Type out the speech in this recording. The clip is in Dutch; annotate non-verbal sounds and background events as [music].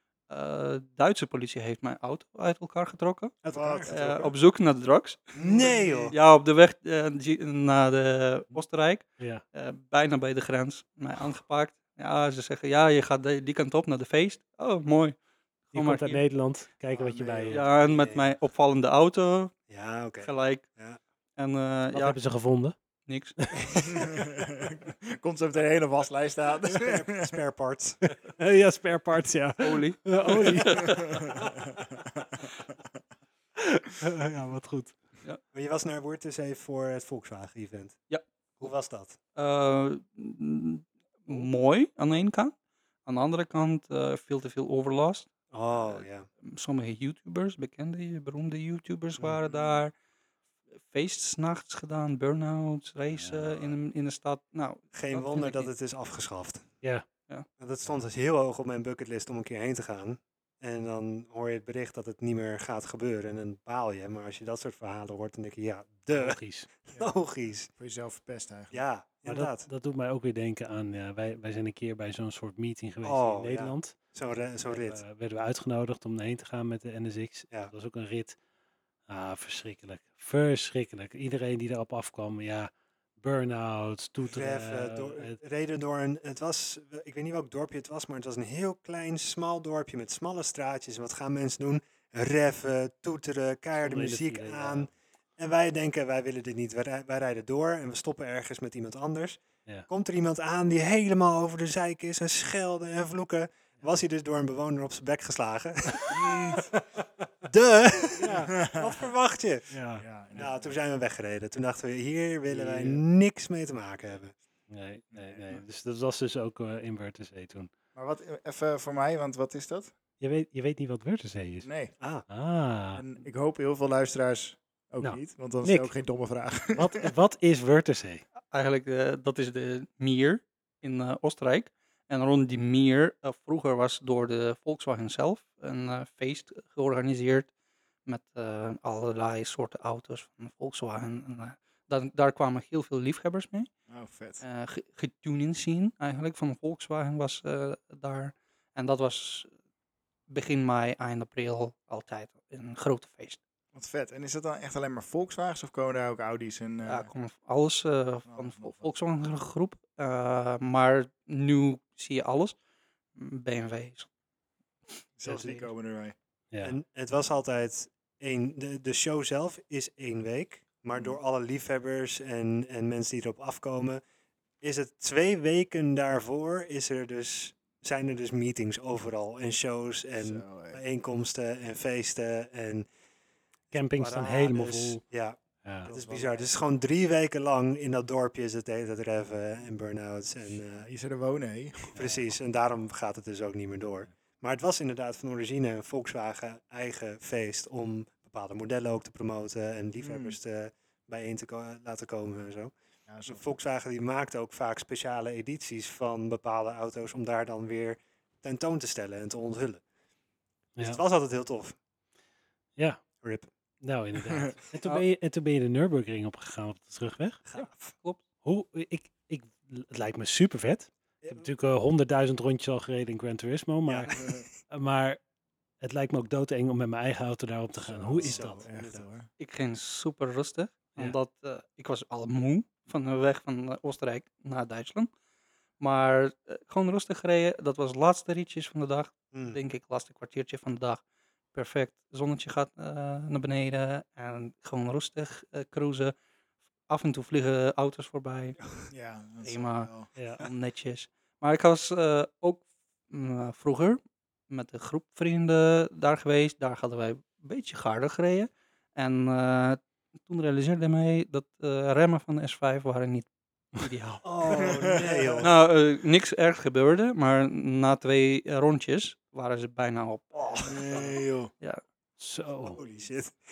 Eh, Duitse politie heeft mijn auto uit elkaar getrokken. Uit Wat? elkaar eh, getrokken. op zoek naar de drugs. Nee, joh. Ja, op de weg eh, die- naar de Oostenrijk. Ja. eh, bijna bij de grens. Mij aangepakt. Ja, ze zeggen, ja, je gaat de- die kant op naar de feest. Oh, Je mooi. Kom komt uit hier. Nederland, kijken Ah, wat je nee, bij eh, je hebt. Ja, en met Nee. mijn opvallende auto Ja, [laughs] oké. gelijk. Ja. En eh, Wat ja, hebben ze gevonden? niks. tof. [laughs] Komt zo meteen een hele waslijst staan. Spare, spare [laughs] parts. [laughs] ja, spare parts, ja. Olie. Eh, olie. [laughs] ja, wat goed. [laughs] Maar je was naar Woert dus even voor het Volkswagen-event. Ja. Hoe was dat? [laughs] Eh, m- mooi aan de ene kant. Aan de andere kant eh, veel te veel overlast. Oh, ja. Sommige YouTubers, bekende, beroemde YouTubers waren Mhm. daar. Feests nachts gedaan, burn-outs, racen in, de- in de stad. Nou, Geen Dat vind wonder ik dat niet. het is afgeschaft. Ja. Ja. Want Dat stond dus heel hoog op mijn bucketlist om een keer heen te gaan. En dan hoor je het bericht dat het niet meer gaat gebeuren. En dan baal je. Maar als je dat soort verhalen hoort, dan denk je, ja, de Logisch. [laughs] logisch. Voor jezelf verpest eigenlijk. Ja, Maar dat, inderdaad. dat doet mij ook weer denken aan, ja, wij, wij zijn een keer bij zo'n soort meeting geweest Oh, in ja. Nederland. Zo'n re- zo'n rit. Eh, werden we uitgenodigd om heen te gaan met de NSX. Ja. Dat was ook een rit. Ah, verschrikkelijk. Verschrikkelijk. Iedereen die erop afkwam, ja, burn-out, toeteren. Treffen, door, eh, reden door een, het was, ik weet niet welk dorpje het was, maar het was een heel klein, smal dorpje met smalle straatjes. En wat gaan mensen doen? Reffen, toeteren, keiharde Zonder muziek hele- aan. En wij denken, wij willen dit niet, wij, rij- wij rijden door en we stoppen ergens met iemand anders. Ja. Komt er iemand aan die helemaal over de zeik is en schelden en vloeken. Was hij dus door een bewoner op zijn bek geslagen? [laughs] De! Ja. Wat verwacht je? ja. Ja, inderdaad. Nou, toen zijn we weggereden. Toen dachten we, hier willen wij Hier. niks mee te maken hebben. Nee, nee, Nee, nee. maar- Dus dat was dus ook eh in Wörthersee toen. Maar wat, even voor mij, want wat is dat? Je weet, je weet niet wat Wörthersee is? Nee. Ah, Ah, En ik hoop heel veel luisteraars ook Nou, niet, want dan is Nick. het ook geen domme vraag. wat, wat is Wörthersee? eigenlijk, eh, dat is de Mier in eh, Oostenrijk. En rond die Mier, eh, vroeger was door de Volkswagen zelf een eh, feest georganiseerd met eh, allerlei soorten auto's van Volkswagen. En, eh, dan, daar kwamen heel veel liefhebbers mee. Oh, vet. eh ge- getuning zien eigenlijk van Volkswagen was eh, daar. En dat was begin mei, eind april altijd een grote feest. Wat vet. En is dat dan echt alleen maar Volkswagens of komen daar ook Audi's en... eh, Daar kwam alles eh, van nog Vol- wat. Volkswagen groep. eh, maar nu zie je alles. BMW's. zelfs die zeker. komen erbij. Ja. En het was altijd één. De, de show zelf is één week. Maar door alle liefhebbers en, en mensen die erop afkomen, is het twee weken daarvoor is er dus, zijn er dus meetings overal. En shows en Zo, eh. hé. bijeenkomsten en feesten en Campings staan parades. helemaal vol. Ja, Ja. Dat is bizar. Dus gewoon drie weken lang in dat dorpje is het de hele tijd reffen en burn-outs. En, eh, Hier zullen wonen, hé. Precies, en daarom gaat het dus ook niet meer door. Maar het was inderdaad van origine een Volkswagen eigen feest om bepaalde modellen ook te promoten en liefhebbers Hmm. te, bijeen te ko- laten komen en zo. Ja, Dus zo. een Volkswagen die maakt ook vaak speciale edities van bepaalde auto's om daar dan weer tentoon te stellen en te onthullen. Dus het Ja. was altijd heel tof. Ja. Rip. Nou, inderdaad. [laughs] En toen, Nou. ben je, en toen ben je de Nürburgring opgegaan op de terugweg. Gaaf. Hoe, ik, ik, het lijkt me super vet. Ik heb natuurlijk eh, honderdduizend rondjes al gereden in Gran Turismo, maar, [laughs] eh, maar het lijkt me ook doodeng om met mijn eigen auto daarop te gaan. Hoe is Zo. dat? Echt hoor. Ik ging super rustig, Ja. omdat eh, ik was al moe van de weg van eh, Oostenrijk naar Duitsland. Maar eh, gewoon rustig gereden, dat was het laatste ritjes van de dag. Mm. denk ik, laatste kwartiertje van de dag. Perfect. Zonnetje gaat eh, naar beneden en gewoon rustig eh, cruisen. Af en toe vliegen auto's voorbij, Ja, dat is Prima. wel- Ja. om netjes. Maar ik was eh, ook mm, eh, vroeger met een groep vrienden daar geweest. Daar hadden wij een beetje harder gereden. En eh, toen realiseerde mij dat eh, remmen van de S5 waren [laughs] niet ideaal. Oh nee joh. nou, eh, niks erg gebeurde, maar na twee eh, rondjes waren ze bijna op. Oh, Nee, joh. Zo. Holy shit.